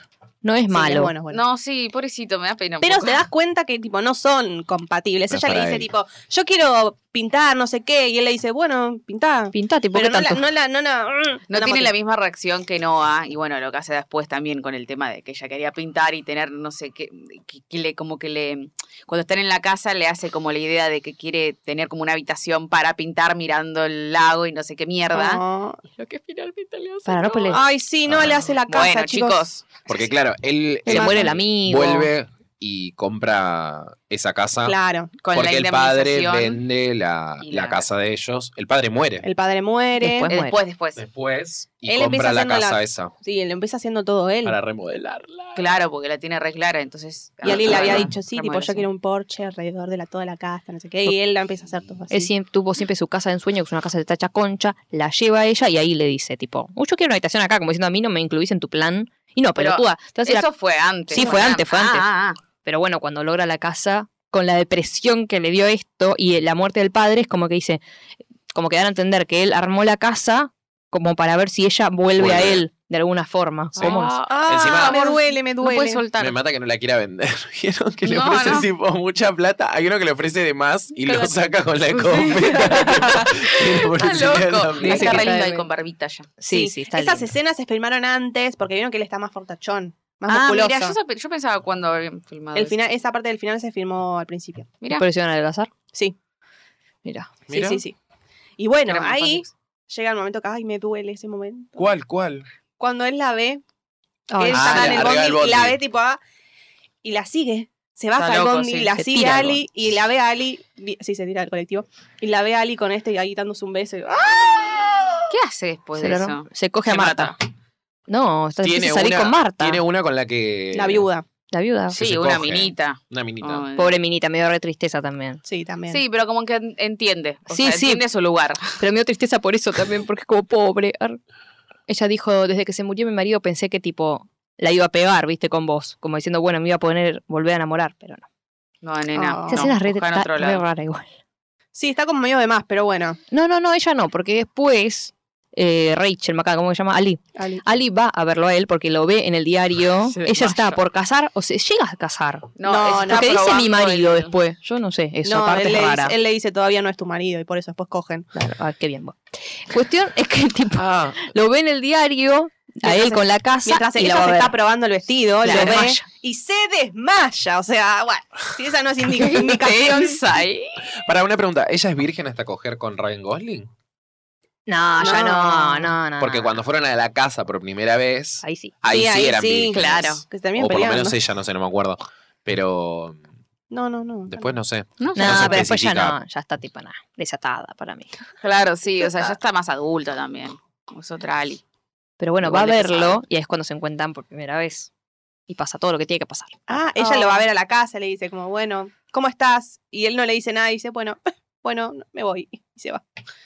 no es sí, malo. es bueno, es bueno. No, sí, pobrecito, me da pena. un Pero poco. te das cuenta que tipo no son compatibles. No es Ella le para dice él. tipo, yo quiero pintar, no sé qué, y él le dice, bueno, pintá. Pintate, ¿por Pero qué no la, tanto? no la, no la, No tiene la misma reacción que Noah, y bueno, lo que hace después también con el tema de que ella quería pintar y tener, no sé, qué, que, que le, como que le, cuando están en la casa le hace como la idea de que quiere tener como una habitación para pintar mirando el lago y no sé qué mierda. ¿verdad? Lo que finalmente le hace Para, no Noah. pelees. Ay, sí, no Ah. le hace la casa, Bueno, chicos, Porque, claro, él. Se él muere el amigo. Vuelve y compra esa casa. Claro, con la porque el padre indemnización, vende la, Y la la- casa de ellos. El padre muere. el padre muere. Después. eh, Después, después. Después. Y Él empieza compra la haciendo la- casa esa Sí, él empieza haciendo todo él. para remodelarla. Claro, porque la tiene re clara, entonces. Y Ali le había Ah, dicho, sí, tipo, yo remodelación. quiero un Porsche alrededor de la, toda la casa, no sé qué. Y él la empieza a hacer todo así. Él siempre, tuvo siempre su casa de ensueño, que es una casa de tacha concha, la lleva a ella y ahí le dice, tipo, "Uy, yo quiero una habitación acá, como diciendo, a mí no me incluís en tu plan. Y no, Pero pero tú, te vas a ir a- Eso fue antes. Sí, fue antes, fue Ah, antes. ah, ah. Pero bueno, cuando logra la casa, con la depresión que le dio esto y la muerte del padre, es como que dice, como que dan a entender que él armó la casa como para ver si ella vuelve a Vuelve. él. de alguna forma. Sí. ¿Cómo es? Ah, Ah, Encima- me duele, me No duele. puedes soltar. Me mata que no la quiera vender. ¿Vieron que le No, ofrece no. tipo mucha plata? Hay uno que le ofrece de más y lo Pero- saca con la escopeta. Tipo, Está sí, anda loco. bien. Dice Está que re está lindo de- y con barbita ya. Sí, sí, está Esas lindo. escenas se filmaron antes porque vieron que él está más fortachón, más Ah, musculoso. mira, yo, sospe- yo pensaba cuando habían filmado. El eso. final, esa parte del final se filmó al principio. Mirá. ¿Pero se iban a adelgazar? Sí, Mira. Mira. sí, sí, sí. Y bueno, Éramos ahí fáciles. llega el momento que, ay, me duele ese momento. ¿Cuál, cuál? Cuando él la ve, Ay, él Ah, saca la en el arriba bondi, del bondi. la ve tipo ah, y la sigue. Se baja Está al loco, bondi, sí, la se sigue tira al Ali bondi. y la ve a Ali, vi- sí, se tira al colectivo, y la ve a Ali con este y ahí dándose un beso. y, ¡ah! ¿Qué hace después se, de lo- eso? se coge a Se Marta. mata. No, está Tiene empieza a salir una- con Marta. Tiene una con la que. La viuda, Ah. La viuda. Sí, Sí, se una coge. minita. Una minita. Ay. Pobre minita, me dio re tristeza también. sí, también. Sí, pero como que en- entiende. O Sí, sea, sí. Entiende su lugar. Pero me dio tristeza por eso también, porque es como pobre. Ar. Ella dijo, desde que se murió mi marido pensé que tipo la iba a pegar, viste, con vos. Como diciendo, bueno, me iba a poner, volver a enamorar, pero no. No, nena. Ah. Esa no, escena es re, busca en ta- otro re lado. rara igual. Sí, está como medio de más, pero bueno. No, no, no, ella no, porque después eh, Rachel, Maca, ¿cómo se llama? Ali. Ali. Ali va a verlo a él porque lo ve en el diario. Se ella está desmaya. por casar o se llega a casar. No, está no. Lo que dice mi probando marido el- después. Yo no sé, eso no, aparte él, le es rara. dice, él le dice todavía no es tu marido y por eso después cogen. Claro, ah, qué bien. bueno. Cuestión es que tipo Ah, lo ve en el diario a Mientras él con la casa Mientras y ella la va a se ver. está probando el vestido, Claro, lo ve desmaya. y se desmaya. O sea, bueno, si esa no es indi- indicación. Tensa ahí. para una pregunta, ¿ella es virgen hasta coger con Ryan Gosling? No, ya no, no, no. Porque no. cuando fueron a la casa por primera vez, Ahí sí. ahí sí, eran sí, vírgenes. claro. Que se terminan O por lo peleando. menos ella, no sé, no me acuerdo. Pero No, no, no. después no sé. No, No, no se pero después ya especifica. no, ya está tipo nada, desatada para mí. Claro, sí. O sea, ya está más adulta también. Es otra Ali. Pero bueno, Igual va a de pesado. verlo y ahí es cuando se encuentran por primera vez. Y pasa todo lo que tiene que pasar. Ah, ella lo va a ver a la casa, le dice como, bueno, ¿cómo estás? Y él no le dice nada y dice, bueno, bueno, me voy. Y se va.